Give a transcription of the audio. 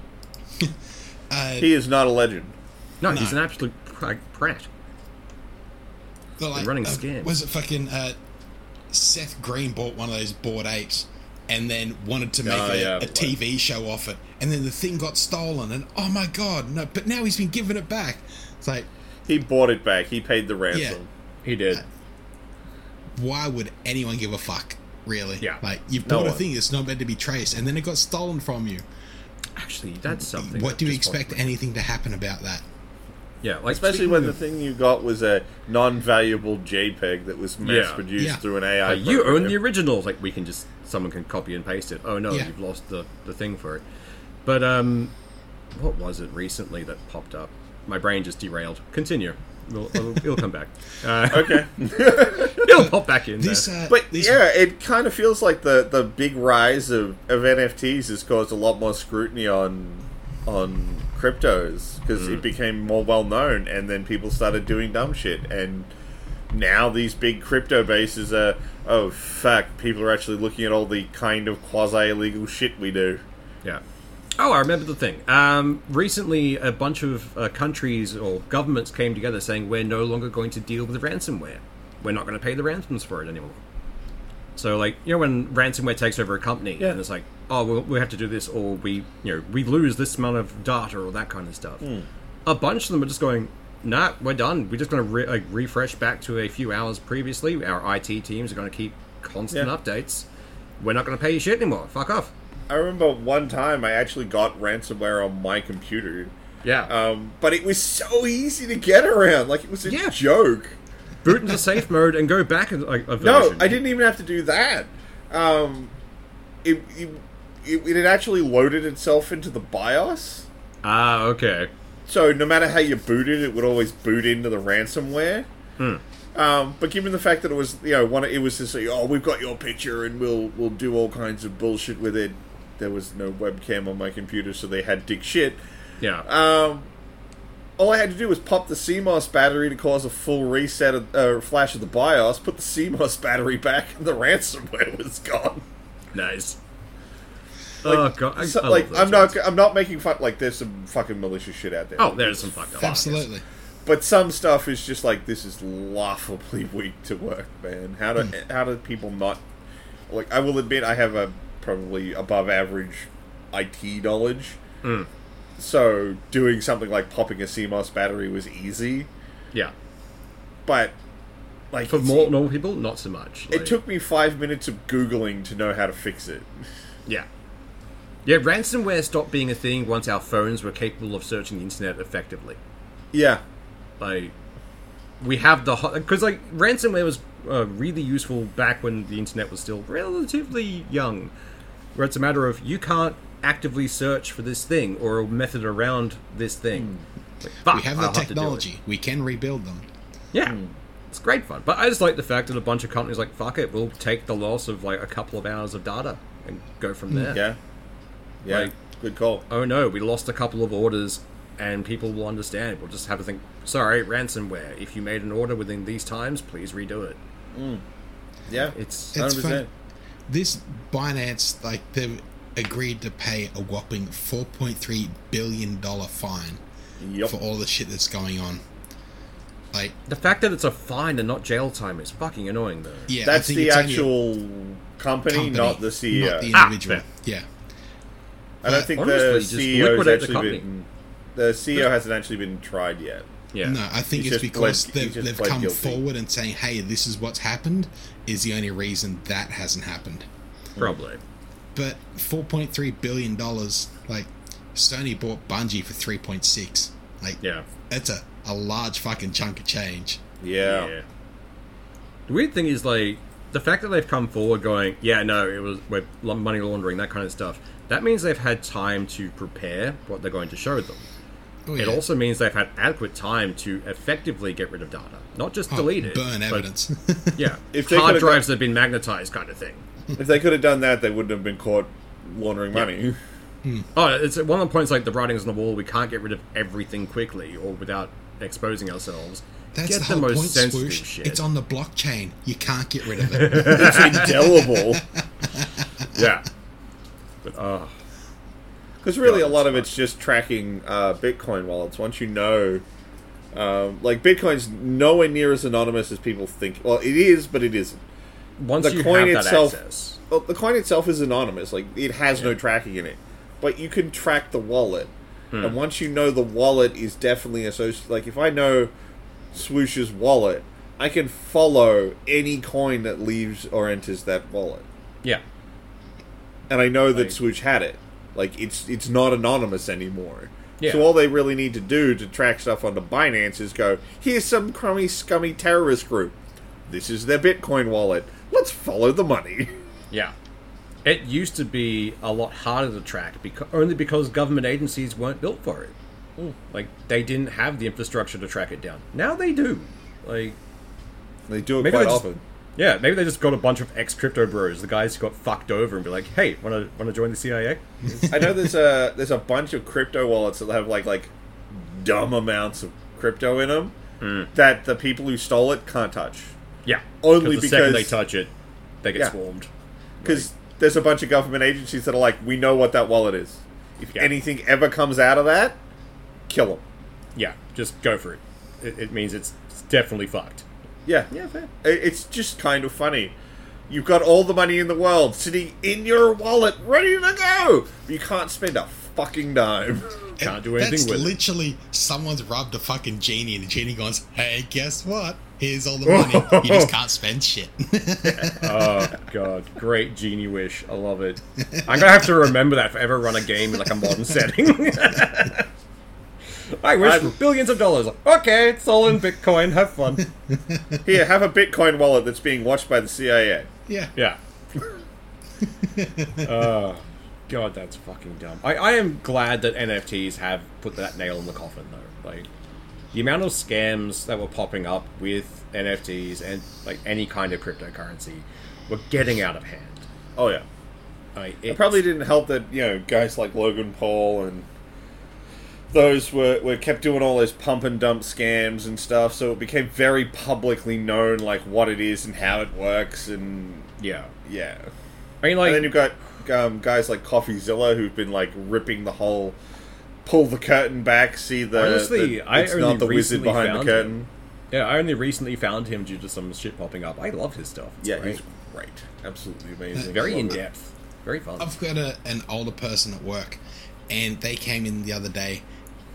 He is not a legend. No, he's an absolute pr- prat. They're like, running uh, scams. Was it fucking uh, Seth Green bought one of those board apes and then wanted to make Oh, a, yeah, a right. TV show off it, and then the thing got stolen, and oh my god, no! But now he's been given it back. It's like, He bought it back. He paid the ransom. He did. why would anyone give a fuck? Really? Yeah. Like you've No bought a one. thing that's not meant to be traced, and then it got stolen from you. Actually, that's something. what do you Just expect horrible. anything to happen about that? Yeah, like Especially when the thing you got was a non-valuable JPEG that was mass produced Yeah. through an AI. Uh, you program. own the original. Like we can just someone can copy and paste it. Oh no, Yeah. you've lost the the thing for it. But um, what was it recently that popped up? My brain just derailed. Continue. We'll, it'll, it'll come back. Uh, Okay. it'll pop back in. This, there. uh, But this yeah, it kind of feels like the, the big rise of, of NFTs has caused a lot more scrutiny on on cryptos because it became more well known, and then people started doing dumb shit, and now these big crypto bases are oh fuck, people are actually looking at all the kind of quasi illegal shit we do. Yeah. Oh, I remember the thing. Um, recently, a bunch of uh, countries or governments came together saying we're no longer going to deal with ransomware. We're not going to pay the ransoms for it anymore. So, like, you know, when ransomware takes over a company and it's like, oh, well, we have to do this or we, you know, we lose this amount of data or that kind of stuff. A bunch of them are just going, nah, we're done. We're just going to re- like, refresh back to a few hours previously. Our IT teams are going to keep constant Yeah. updates. We're not going to pay you shit anymore. Fuck off. I remember one time I actually got ransomware on my computer, Yeah. um, but it was so easy to get around. Like it was a Yeah. joke. boot into safe mode and go back a, a a version. No, I didn't even have to do that. Um, it, it, it, it had actually loaded itself into the BIOS. Ah, okay. So no matter how you booted, it would always boot into the ransomware. Um, but given the fact that it was, you know, one, it was just like, oh, we've got your picture and we'll we'll do all kinds of bullshit with it. There was no webcam on my computer, so they had dick shit. Yeah. Um, all I had to do was pop the CMOS battery to cause a full reset of uh, flash of the BIOS, put the CMOS battery back, and the ransomware was gone. nice. oh god, I, So, I love like those I'm not, ones. I'm not making fun. Like there's some fucking malicious shit out there, Oh, there's some fucked up. is, absolutely. but some stuff is just like this is laughably weak to work, man. How do Hmm. how do people not? Like I will admit, I have a probably above average IT knowledge. Hmm. So doing something like popping a CMOS battery was easy. Yeah. but like For it's- more normal people, not so much. it Like, took me five minutes of googling to know how to fix it. Yeah. Yeah, ransomware stopped being a thing once our phones were capable of searching the internet effectively. Yeah, Like, we have the because like ransomware was uh, really useful back when the internet was still relatively young, where it's a matter of you can't actively search for this thing or a method around this thing. Like, fuck, Hmm. We have I'll the to do it. technology. Hmm. we can rebuild them. Yeah. It's great fun. But I just like the fact that a bunch of companies like, fuck it, we'll take the loss of like a couple of hours of data and go Hmm. from there. yeah, yeah. Like- Good call. Oh no, we lost a couple of orders and people will understand. We'll just have to think, sorry, ransomware. If you made an order within these times, please redo it. Yeah, It's It's 100%. fun. This Binance, like, they've agreed to pay a whopping $4.3 billion fine yep. for all the shit that's going on. Like, the fact that it's a fine and not jail time is fucking annoying though. yeah, I That's think the it's only a actual company, company, not the E CEO. not the Ah, individual. fair. yeah. I don't think Honestly, the just CEO has liquidate the actually company. been. The CEO hasn't actually been tried yet. Yeah. No, I think He's it's just because pled- he's they've, just they've pled come guilty. forward and saying, hey, this is what's happened, is the only reason that hasn't happened. Probably. But $4.3 billion, like, Sony bought Bungie for 3.6. Like, Yeah. that's a, a large fucking chunk of change. Yeah. Yeah. The weird thing is like the fact that they've come forward going, yeah, no, it was we're la- money laundering that kind of stuff. That means they've had time to prepare what they're going to show them. Oh, It yeah. also means they've had adequate time to effectively get rid of data, not just Oh, delete it. Burn but- evidence. Yeah, If they hard could've drives that have been magnetized, kind of thing. If they could have done that, they wouldn't have been caught laundering money. Oh, it's one of the points like the writing's on the wall. We can't get rid of everything quickly or without exposing ourselves. That's get the whole most point, sensitive Swoosh. shit. It's on the blockchain. You can't get rid of it. It's indelible. yeah. But, oh, Because really, Yeah, a lot of it's just tracking uh, Bitcoin wallets. Once you know, um, like Bitcoin's nowhere near as anonymous as people think. Well, it is, but it isn't. once The you coin have that itself- access, Well, the coin itself is anonymous; like it has no tracking in it. But you can track the wallet, Hmm. and once you know the wallet is definitely associated. Like if I know Swoosh's wallet, I can follow any coin that leaves or enters that wallet, yeah. and I know that Right. Swoosh had it. Like it's it's not anonymous anymore. Yeah. So all they really need to do to track stuff onto Binance is go, here's some crummy, scummy terrorist group. This is their Bitcoin wallet. Let's follow the money. Yeah. It used to be a lot harder to track because only because government agencies weren't built for it. Hmm. Like they didn't have the infrastructure to track it down. Now they do. Like They do it Maybe quite they just- often. yeah, maybe they just got a bunch of ex crypto bros, the guys who got fucked over, and be like, "Hey, want to want to join the CIA?" I know there's a there's a bunch of crypto wallets that have like like dumb amounts of crypto in them Hmm. that the people who stole it can't touch Yeah, Only the second they because- touch it, they get Yeah. swarmed. because there's a bunch of government agencies that are like, we know what that wallet is. If Yeah. anything ever comes out of that, kill them. Yeah, just go for it. It, it means it's, it's definitely fucked. Yeah, Yeah, fair. I- It's just kind of funny. You've got all the money in the world sitting in your wallet, ready to go. You can't spend a fucking dime. Can't do anything That's with it. literally someone's rubbed a fucking genie, and the genie goes, "Hey, guess what? Here's all the money. you just can't spend shit." Oh god, great genie wish. I love it. I'm gonna have to remember that if I ever run a game in like a modern setting. I wish for I'm- billions of dollars. Okay, it's all in Bitcoin. Have fun. Here, have a Bitcoin wallet that's being watched by the CIA. yeah. Yeah. oh god, that's fucking dumb. I, I am glad that NFTs have put that nail in the coffin though. Like the amount of scams that were popping up with NFTs and like any kind of cryptocurrency were getting out of hand. Oh yeah. Like, It it's- probably didn't help that you know guys like Logan Paul and those were, were kept doing all those pump and dump scams and stuff, so it became very publicly known like what it is and how it works, and yeah. yeah. I mean And like then you've got um, guys like CoffeeZilla who've been like ripping the whole pull the curtain back, see the Honestly, the- I it's only not the wizard recently behind the found curtain. yeah, I only recently found him due to some shit popping up. I love his stuff. It's Yeah, great. he's great, absolutely amazing, very Love in it. depth. Very fun. I've got a, an older person at work, and they came in the other day,